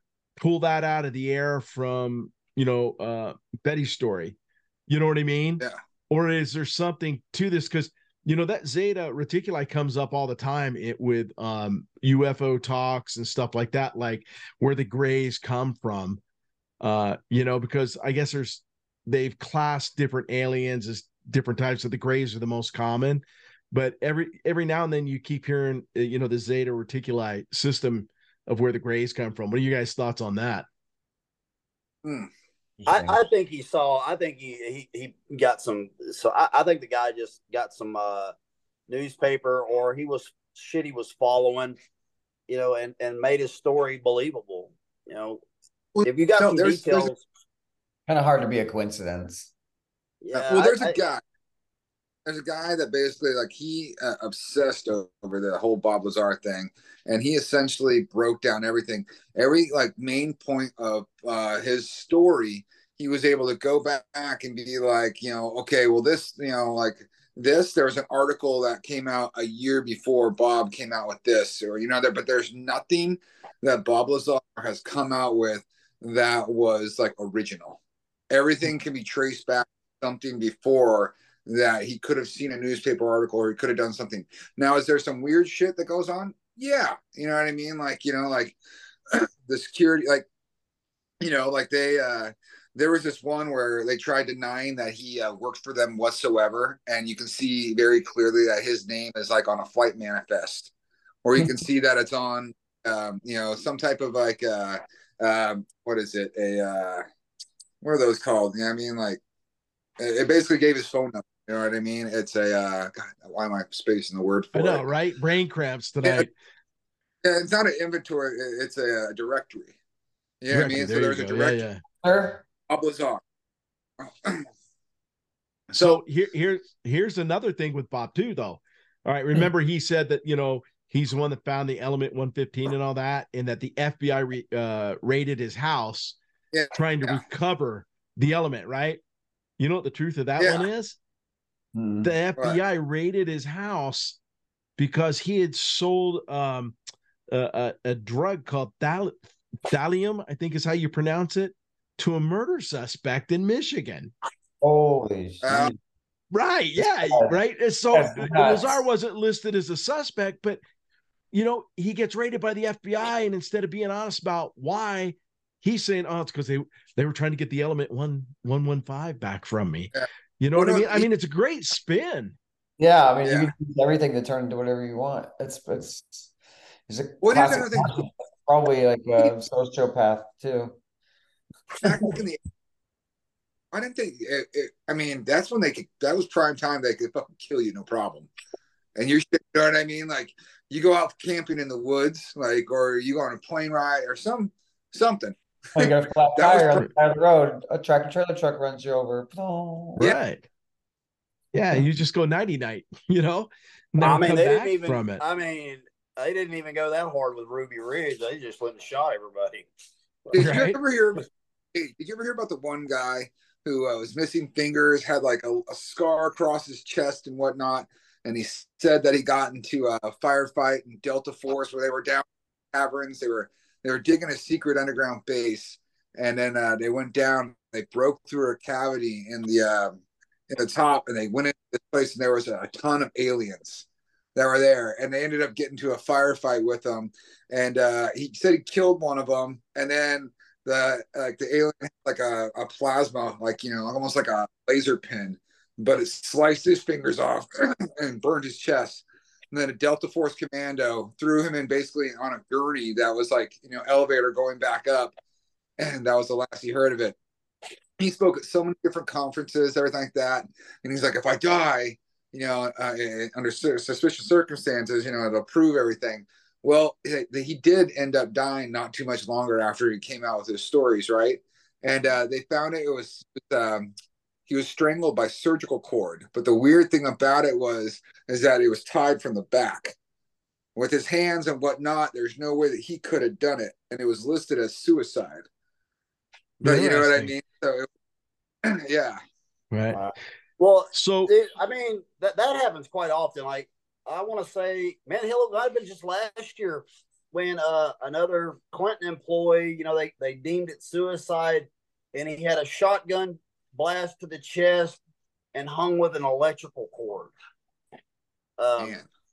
pull that out of the air from you know uh Betty's story? You know what I mean? Yeah. Or is there something to this? Because you know that Zeta Reticuli comes up all the time it, with um, UFO talks and stuff like that, like where the grays come from. Uh, you know, because I guess there's they've classed different aliens as different types of the grays are the most common, but every every now and then you keep hearing uh, you know the Zeta Reticuli system of where the grays come from. What are you guys' thoughts on that? Hmm. I, I, think he saw. I think he he, he got some. So I, I think the guy just got some uh, newspaper, or he was shit. He was following, you know, and and made his story believable. You know, well, if you got no, some there's, details, kind of hard to be a coincidence. Yeah. Well, there's I, a guy. There's a guy that basically like he uh, obsessed over the whole Bob Lazar thing, and he essentially broke down everything, every like main point of uh, his story. He was able to go back and be like, you know, okay, well, this, you know, like this. There was an article that came out a year before Bob came out with this, or you know, there, but there's nothing that Bob Lazar has come out with that was like original. Everything can be traced back something before that he could have seen a newspaper article or he could have done something. Now, is there some weird shit that goes on? Yeah. You know what I mean? Like, you know, like the security, like, you know, like they, uh, there was this one where they tried denying that he uh, worked for them whatsoever. And you can see very clearly that his name is like on a flight manifest, or you can see that it's on, um, you know, some type of like, uh, um, what is it? A, uh, what are those called? You know I mean? Like, it basically gave his phone number. You know what I mean? It's a uh, God, why am I spacing the word for I know, it? right? Brain cramps tonight. Yeah, it's not an inventory; it's a, a directory. You know I mean? So there's a directory. Yeah, yeah. so here, here, here's another thing with Bob too, though. All right, remember he said that you know he's the one that found the element 115 and all that, and that the FBI re, uh, raided his house, yeah, trying to yeah. recover the element. Right? You know what the truth of that yeah. one is? Mm-hmm. The FBI right. raided his house because he had sold um, a, a, a, drug called thal- thallium, I think is how you pronounce it, to a murder suspect in Michigan. Holy uh, shit. Right. Yeah. Right. So Lazar wasn't listed as a suspect, but you know, he gets raided by the FBI, and instead of being honest about why, he's saying, "Oh, it's because they they were trying to get the element one one one five back from me." Yeah. You know well, what no, I mean? He, I mean, it's a great spin. Yeah, I mean, yeah. you can use everything to turn into whatever you want. It's it's. He's a what classic, probably like a sociopath too. Back I didn't think. It, it, I mean, that's when they could. That was prime time. They could fucking kill you, no problem. And you're, you know what I mean? Like you go out camping in the woods, like, or you go on a plane ride or some something. You got a flat tire on the road. A tractor trailer truck runs you over. Right. Yeah, you just go nighty night. You know. I mean, they didn't even. From it. I mean, they didn't even go that hard with Ruby Ridge. They just went and shot everybody. Did right? you ever hear? Did you ever hear about the one guy who uh, was missing fingers, had like a, a, scar across his chest and whatnot. And he said that he got into a firefight in Delta Force where they were down caverns. They were they were digging a secret underground base, and then uh, they went down. They broke through a cavity in the uh, in the top, and they went into this place, and there was a, a ton of aliens that were there, and they ended up getting to a firefight with them. And uh, he said he killed one of them, and then the like the alien had like a, a plasma, like you know, almost like a laser pin, but it sliced his fingers off and burned his chest. And then a Delta Force commando threw him in basically on a gurney that was like, you know, elevator going back up. And that was the last he heard of it. He spoke at so many different conferences, everything like that. And he's like, if I die, you know, uh, under suspicious circumstances, you know, it'll prove everything. Well, he did end up dying not too much longer after he came out with his stories, right? And uh, they found it, it was um, he was strangled by surgical cord. But the weird thing about it was is that he was tied from the back with his hands and whatnot. There's no way that he could have done it, and it was listed as suicide. But you know what I mean? So, it, yeah, right. well, so it, I mean that that happens quite often. Like I want to say, man, hell, it might have been just last year when uh, another Clinton employee, you know, they, they deemed it suicide and he had a shotgun blast to the chest and hung with an electrical cord. Um,